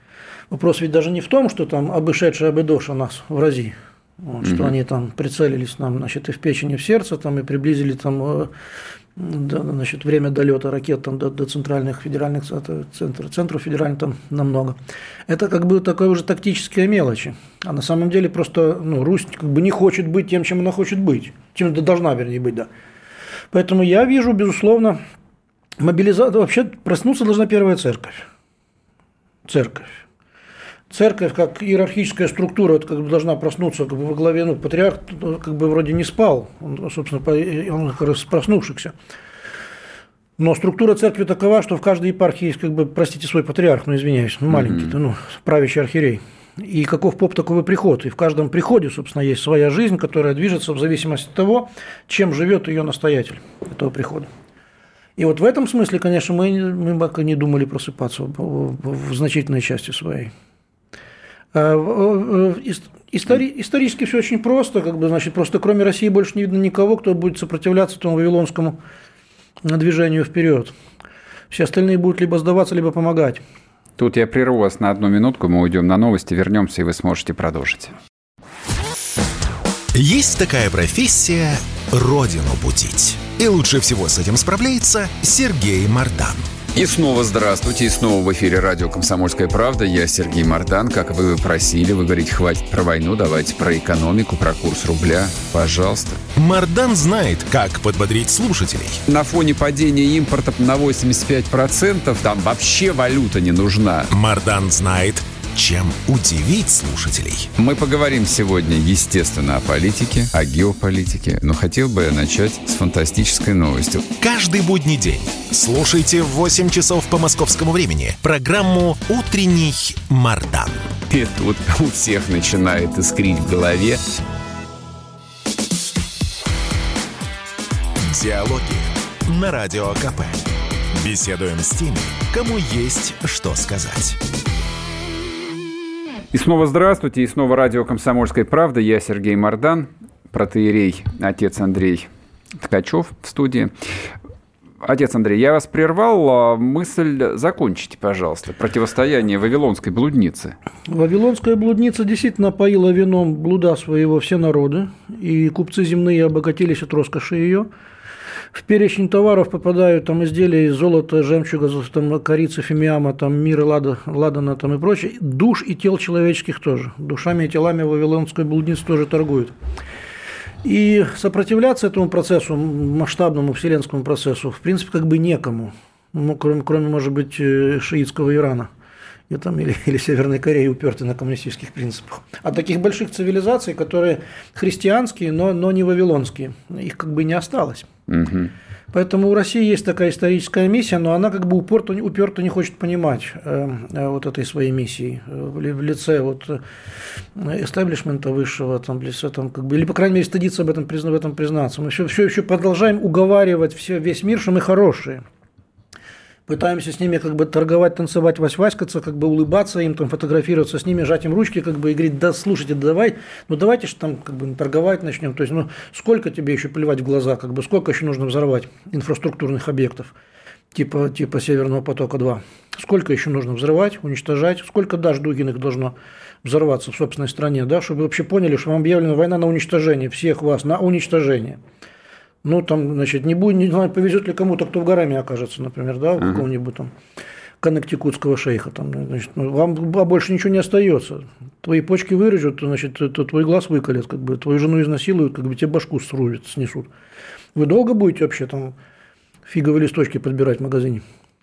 Вопрос ведь даже не в том, что там обышедшая обыдоша нас врази, вот, что они там прицелились нам, значит, и в печень, и в сердце, там, и приблизили там э, да, значит, время долета ракет там, до, до центральных федеральных центров, центров федеральных там намного. Это как бы такое уже тактические мелочи. А на самом деле просто ну, Русь как бы не хочет быть тем, чем она хочет быть, чем должна, вернее, быть, да. Поэтому я вижу, безусловно, мобилизация, вообще проснуться должна первая церковь. Церковь. Церковь как иерархическая структура вот, как бы должна проснуться как бы, во главе, ну, патриарх как бы вроде не спал, он, собственно, он как раз проснувшихся. Но структура церкви такова, что в каждой епархии есть, как бы, простите, свой патриарх, ну, извиняюсь, ну, маленький, mm-hmm. ну, правящий архиерей. И каков поп, такой приход. И в каждом приходе, собственно, есть своя жизнь, которая движется в зависимости от того, чем живет ее настоятель этого прихода. И вот в этом смысле, конечно, мы, мы пока не думали просыпаться в значительной части своей. А, истори, исторически все очень просто, как бы, значит, просто кроме России больше не видно никого, кто будет сопротивляться этому вавилонскому движению вперед. Все остальные будут либо сдаваться, либо помогать. Тут я прерву вас на одну минутку, мы уйдем на новости, вернемся, и вы сможете продолжить. Есть такая профессия – родину будить. И лучше всего с этим справляется Сергей Мардан – и снова здравствуйте, и снова в эфире радио «Комсомольская правда». Я Сергей Мордан. Как вы просили, вы говорите, хватит про войну, давайте про экономику, про курс рубля. Пожалуйста. Мардан знает, как подбодрить слушателей. На фоне падения импорта на 85% там вообще валюта не нужна. Мардан знает, чем удивить слушателей. Мы поговорим сегодня, естественно, о политике, о геополитике, но хотел бы я начать с фантастической новостью. Каждый будний день слушайте в 8 часов по московскому времени программу «Утренний Мардан». И тут у всех начинает искрить в голове. Диалоги на Радио КП. Беседуем с теми, кому есть что сказать. И снова здравствуйте, и снова радио «Комсомольская правда». Я Сергей Мордан, протеерей, отец Андрей Ткачев в студии. Отец Андрей, я вас прервал. А мысль закончите, пожалуйста. Противостояние Вавилонской блудницы. Вавилонская блудница действительно поила вином блуда своего все народы, и купцы земные обогатились от роскоши ее – в перечень товаров попадают там изделия из золота, жемчуга, там, корицы, фимиама, там, мира, лада, ладана там, и прочее. Душ и тел человеческих тоже. Душами и телами вавилонской блудницы тоже торгуют. И сопротивляться этому процессу, масштабному вселенскому процессу, в принципе, как бы некому. Ну, кроме, кроме, может быть, э, шиитского Ирана – и там, или, или Северной Кореи уперты на коммунистических принципах. А таких больших цивилизаций, которые христианские, но, но не вавилонские, их как бы не осталось. Угу. Поэтому у России есть такая историческая миссия, но она как бы уперто, уперто не хочет понимать э, э вот этой своей миссии э, в лице вот эстаблишмента высшего, там, в лице, там, как бы, или, по крайней мере, стыдиться об этом, в этом признаться. Мы все, все еще продолжаем уговаривать все, весь мир, что мы хорошие пытаемся с ними как бы торговать, танцевать, вась-васькаться, как бы улыбаться им, там, фотографироваться с ними, жать им ручки, как бы, и говорить, да, слушайте, давай, ну, давайте же там, как бы, торговать начнем, то есть, ну, сколько тебе еще плевать в глаза, как бы, сколько еще нужно взорвать инфраструктурных объектов, типа, типа Северного потока-2, сколько еще нужно взрывать, уничтожать, сколько даже Дугиных должно взорваться в собственной стране, да, чтобы вы вообще поняли, что вам объявлена война на уничтожение всех вас, на уничтожение. Ну, там, значит, не будет, не знаю, повезет ли кому-то, кто в горами окажется, например, да, у uh-huh. какого-нибудь там коннектикутского шейха, там, значит, ну, вам больше ничего не остается. Твои почки вырежут, значит, это, твой глаз выколят, как бы, твою жену изнасилуют, как бы тебе башку срубят, снесут. Вы долго будете вообще там фиговые листочки подбирать в магазине?